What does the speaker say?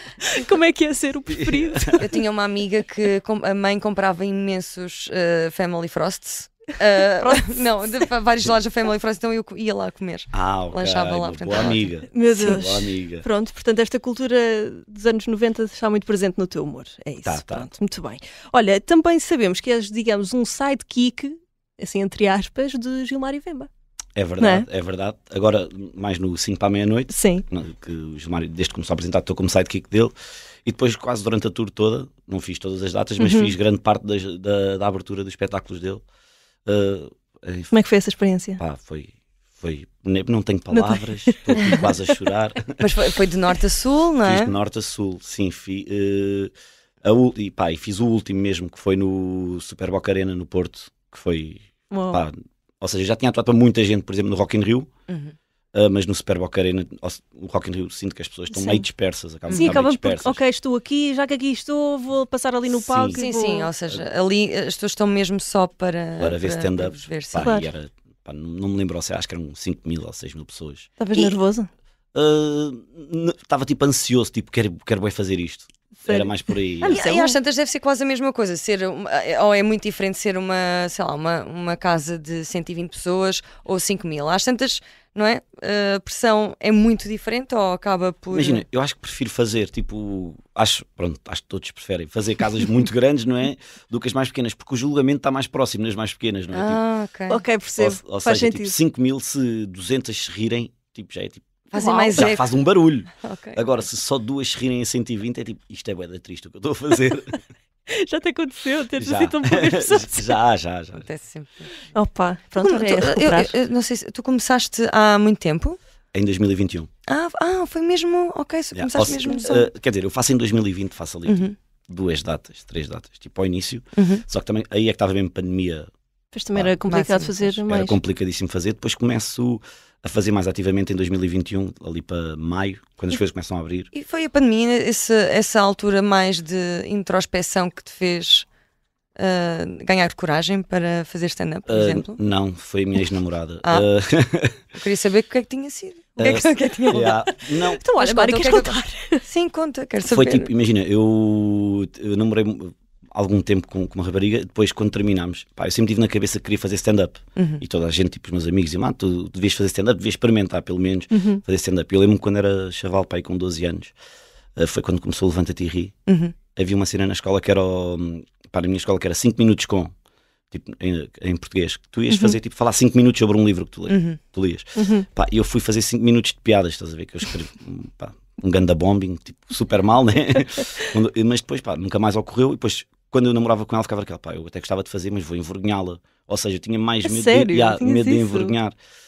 Como é que é ser o preferido? Eu tinha uma amiga que a mãe comprava imensos eh, Family Frosts. Eh, não, de, vários gelados da Family Frost, então eu ia lá comer. Ah, ok. Lanchava lá, portanto, boa era amiga. Meu Sim, Deus. Boa amiga. Pronto, portanto, esta cultura dos anos 90 está muito presente no teu humor. É isso. Tá, tá. Pronto, muito bem. Olha, também sabemos que és, digamos, um sidekick, assim, entre aspas, de Gilmar e Vemba. É verdade, é? verdade. Agora, mais no 5 para a meia-noite, Sim. que o Gilmário, desde que começou a apresentar, estou como sidekick dele. E depois, quase durante a tour toda, não fiz todas as datas, mas Uhum. fiz grande parte das- da, da abertura dos espetáculos dele. Uh, Como é que foi essa experiência? pá, foi. Foi, não tenho palavras, estou aqui quase a chorar. Mas foi, foi de norte a sul, não Fiz é? de norte a sul, sim. Fi, eh, a e, pá, e fiz o último mesmo, que foi no Super Boca Arena, no Porto, que foi. Pá, ou seja, já tinha atuado para muita gente, por exemplo, no Rock in Rio, Uhum. eh, mas no Super Boca Arena, o Rock in Rio, sinto que as pessoas estão Sim. meio dispersas. Acabam Sim, de estar acaba meio por. dispersas. Ok, estou aqui, já que aqui estou, vou passar ali no Sim. palco. e Sim, vou... sim, ou seja, ali as pessoas estão mesmo só para, Para ver stand-up. vos ver. Pá, Claro. e era, pá, não, me lembro, seja, acho que eram 5 mil ou 6 mil pessoas. Estavas E- nervoso? Estava tipo ansioso, tipo, quero, quero bem fazer isto. Sério? Era mais por aí. E, é e às tantas deve ser quase a mesma coisa, ser uma- ou é muito diferente ser uma, sei lá, uma, uma casa de 120 pessoas ou 5 mil. Às tantas não é? Uh, a pressão é muito diferente ou acaba por. Imagina, eu acho que prefiro fazer, tipo, acho, pronto, acho que todos preferem fazer casas muito grandes, não é? Do que as mais pequenas, porque o julgamento está mais próximo nas mais pequenas, não é? Ah, ok. Ok, percebo. Ou, ou Faz seja, sentido. tipo, 5 mil, se 200 se rirem, tipo, já é tipo, Fazem mais já eco. faz um barulho. Ok. Agora, se só duas rirem a 120, é tipo, isto é bué da triste o que eu estou a fazer. Já te aconteceu, teres já. assim tão poucas pessoas. já, já, já. Acontece sempre. Opa, pronto, Como tu- eu- eu- eu não sei se tu começaste há muito tempo. Em 2021. Ah, ah foi mesmo. Ok, se Yeah. começaste Ou mesmo. eh, quer dizer, eu faço em 2020, faço ali tipo, Uhum. duas datas, três datas, tipo ao início. Uhum. Só que também aí é que estava mesmo pandemia, Depois também era complicado máximo, fazer era mais. complicadíssimo fazer. Depois começo a fazer mais ativamente em 2021, ali para maio, quando as coisas começam a abrir. E foi a pandemia, esse- essa altura mais de introspeção que te fez ah, ganhar coragem para fazer stand-up, por Ah, exemplo? não, foi a minha ex-namorada. Ah. Ah, Eu queria saber o que é que tinha sido. O que é que, o que é que tinha yeah. Não, Então, olha, Mário, conta, queres o que é contar? Sim, conta, quero saber. Foi tipo, imagina, eu, eu namorei algum tempo com, com uma rapariga, depois quando terminámos, pá, eu sempre tive na cabeça que queria fazer stand-up. Uhum. E toda a gente, tipo os meus amigos, diziam, ah, tu devias fazer stand-up, devias experimentar pelo menos Uhum. fazer stand-up. Eu lembro-me quando era chaval, pai, com 12 anos, eh, foi quando começou o Levanta-te e Ri. Uhum. Havia uma cena na escola que era, o, para a minha escola, que era 5 minutos com, tipo, em, em português, que tu ias fazer, tipo, falar 5 minutos sobre um livro que tu, le- Uhum. tu lias. Uhum. Pá, e eu fui fazer 5 minutos de piadas, estás a ver? Que eu escrevi pá, um ganda bombing, tipo, super mal, né? Mas depois, pá, nunca mais ocorreu. E depois, quando eu namorava com ela, ficava aquela, pá, eu até gostava de fazer, mas vou envergonhá-la. Ou seja, eu tinha mais A medo, sério? de, medo de envergonhar.